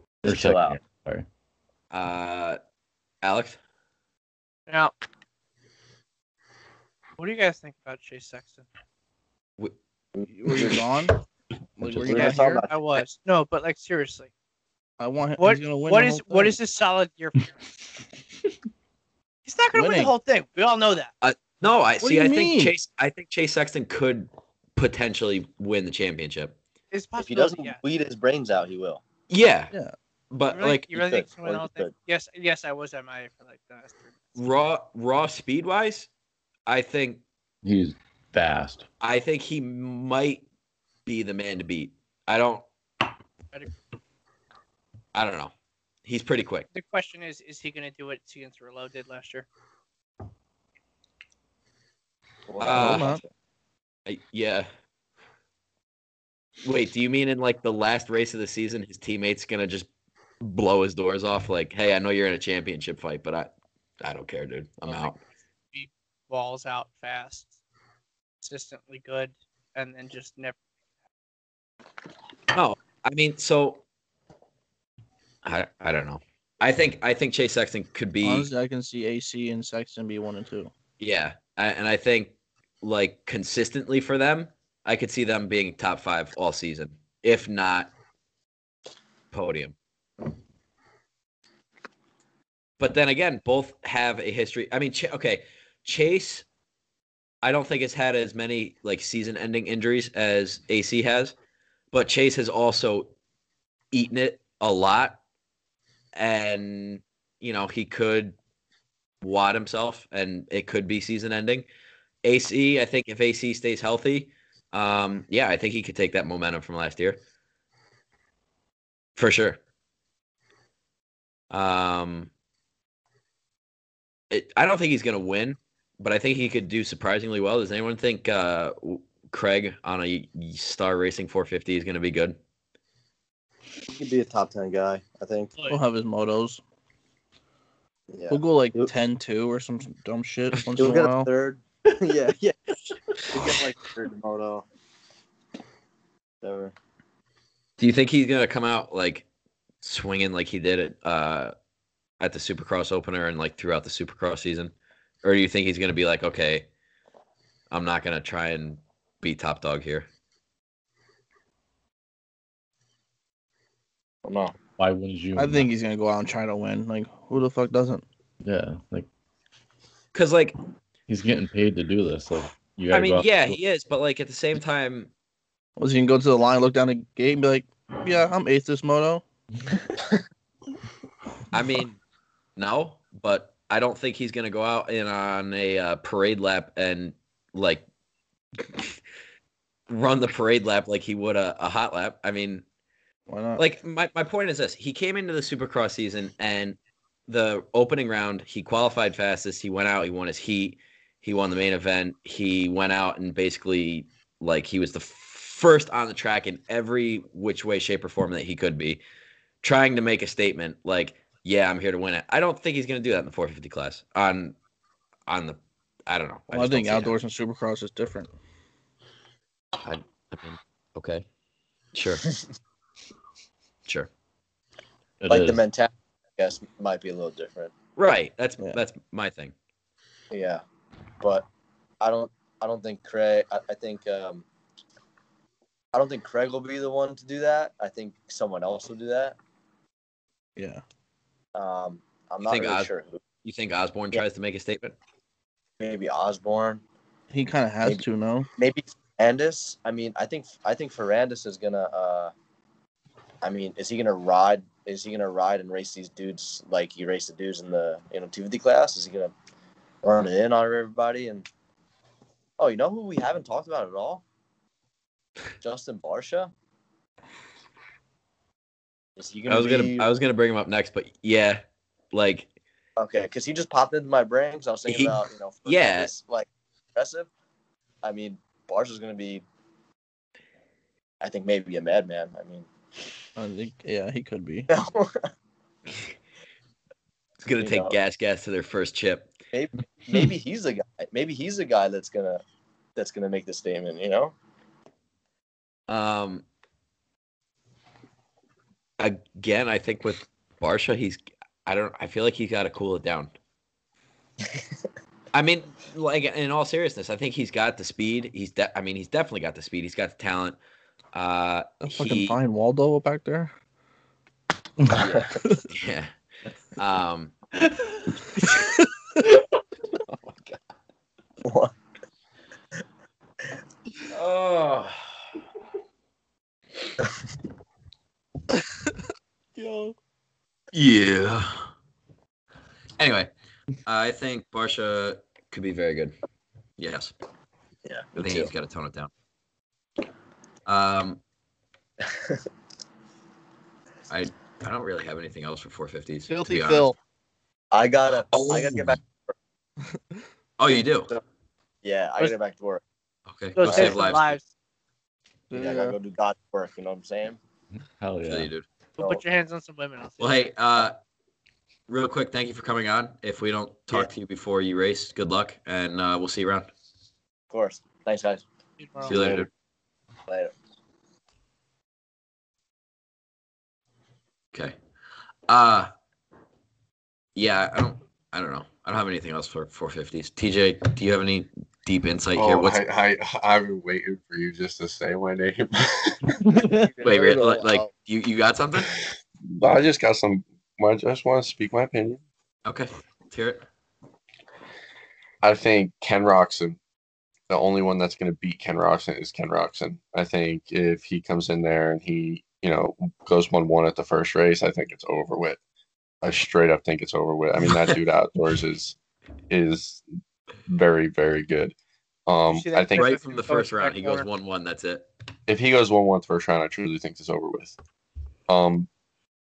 Or Just chill second out. year. Sorry. uh, Alex. Now, what do you guys think about Chase Sexton? Were you gone? Like, were We you were not just talking here? about- I was no, but like seriously, I want him. What- he's gonna win what the is whole what thing. is this solid year? for him? He's not going to win the Winning. whole thing. We all know that. No, I What do see. you I mean? think Chase. I think Chase Sexton could potentially win the championship. If It's he possible. doesn't yeah. bleed his brains out, he will. Yeah. Yeah. But You really- like you really he think could. someone Or he else? That, could. yes, yes, I was at my for like the last three minutes. raw raw speed wise, I think He's fast. I think he might be the man to beat. I don't. agree. I don't know. He's pretty quick. The question is, is he going to do what Season Thurlow did last year? Well, Uh, Hold on. I, yeah. Wait, do you mean in like the last race of the season, his teammates gonna just blow his doors off? Like, hey, I know you're in a championship fight, but I, I don't care, dude. I'm Oh my out. He balls out fast, consistently good, and then just never. I mean, so I, I don't know. I think I think Chase Sexton could be Honestly, I can see AC and Sexton be one and two. Yeah, I, and I think like consistently for them, I could see them being top five all season, if not podium. But then again, both have a history. I mean, Ch- okay, Chase, I don't think has had as many like season-ending injuries as AC has, but Chase has also eaten it a lot, and you know he could wad himself and it could be season ending. AC, I think if AC stays healthy, um, yeah, I think he could take that momentum from last year. For sure. Um it, I don't think he's gonna win, but I think he could do surprisingly well. Does anyone think uh w- Craig on a Star Racing 450 is gonna be good? he could be a top ten guy, I think. We'll have his motos. Yeah. We'll go like Yep. 10-2 or some dumb shit once He'll in a get a while. third. yeah, yeah. He'll get like third moto. Whatever. Do you think he's gonna come out like swinging like he did at uh, at the Supercross opener and like throughout the Supercross season, or do you think he's gonna be like, okay, I'm not gonna try and be top dog here? No. Why wouldn't you? I think he's gonna go out and try to win. Like who the fuck doesn't? Yeah, like Because like, he's getting paid to do this. Like you gotta I go mean, out- yeah, he is, but like at the same time, Was he gonna go to the line, look down the gate, and be like, "Yeah, I'm eighth this moto." I mean, no, but I don't think he's gonna go out in on a uh, parade lap and like run the parade lap like he would a, a hot lap. I mean, Why not? like my, my point is this he came into the supercross season and the opening round he qualified fastest he went out he won his heat he won the main event he went out and basically like he was the first on the track in every which way shape or form that he could be trying to make a statement like yeah i'm here to win it i don't think he's going to do that in the 450 class on on the i don't know Well, I, just don't think see it outdoors and supercross is different. happening. I mean, okay sure sure it like the is. mentality, I guess, might be a little different. right that's Yeah. that's my thing Yeah, but I don't. I don't think Craig. I, I think. Um, I don't think Craig will be the one to do that. I think someone else will do that. Yeah. Um, I'm You not think really Os- sure who. You think Osborne Yeah. tries to make a statement? Maybe Osborne. He kind of has Maybe. to, no? Maybe Ferrandis. I mean, I think. I think Ferrandis is gonna. Uh, I mean, is he gonna ride? Is he gonna ride and race these dudes like he raced the dudes in the you know 250 class? Is he gonna run it in on everybody? And oh, you know who we haven't talked about at all? Justin Barsha. Is he gonna? I was be- gonna I was gonna bring him up next, but yeah, like Okay, because he just popped into my brain because I was thinking He- about you know for yeah. this, like impressive. I mean, Barge is going to be, I think maybe a madman. I mean, I think, yeah, he could be. Hmm. it's gonna You take know. gas gas to their first chip. maybe maybe he's the guy. Maybe he's the guy that's gonna that's gonna make the statement. You know, Um, again, I think with Barsha, he's I don't I feel like he's got to cool it down. I mean, like in all seriousness, I think he's got the speed. He's de- I mean, he's definitely got the speed. He's got the talent. Uh, That he- fucking fine Waldo back there. Yeah. Um, What? oh. Yo. Yeah. Anyway, I think Barsha could be very good. Yes. Yeah, I think too. he's got to tone it down. Um, I I don't really have anything else for 450s. to Filthy be honest. Phil. I gotta, Oh. I gotta get back. Oh, you do. Yeah, I gotta get back to work. Okay, Go go save save some lives. lives. Yeah, I gotta go do God's work. You know what I'm saying? Hell Yeah, yeah. you do. But put your hands on some women. I'll see. Oh. Well, hey, uh, real quick, thank you for coming on. If we don't talk to you before you race, good luck, and uh, we'll see you around. Of course. Thanks, guys. you tomorrow. See you later. dude. Later. Okay. Uh yeah, I don't I don't know. I don't have anything else for 450s. TJ, do you have any deep insight here? Oh, What's I, I, I've been waiting for you just to say my name. wait, wait, Nerd like, all like out. you, you got something? But I just got some. I just want to speak my opinion. Okay. Let's hear it. I think Ken Roxon, the only one that's going to beat Ken Roxon is Ken Roxon. I think if he comes in there and he, you know, goes one one at the first race, I think it's over with. I straight up think it's over with. I mean, that dude outdoors is is very very good. Um, You see that I think Right from the Go first round, back he goes over. one one, that's it. if he goes one one first round, I truly think it's over with. Um,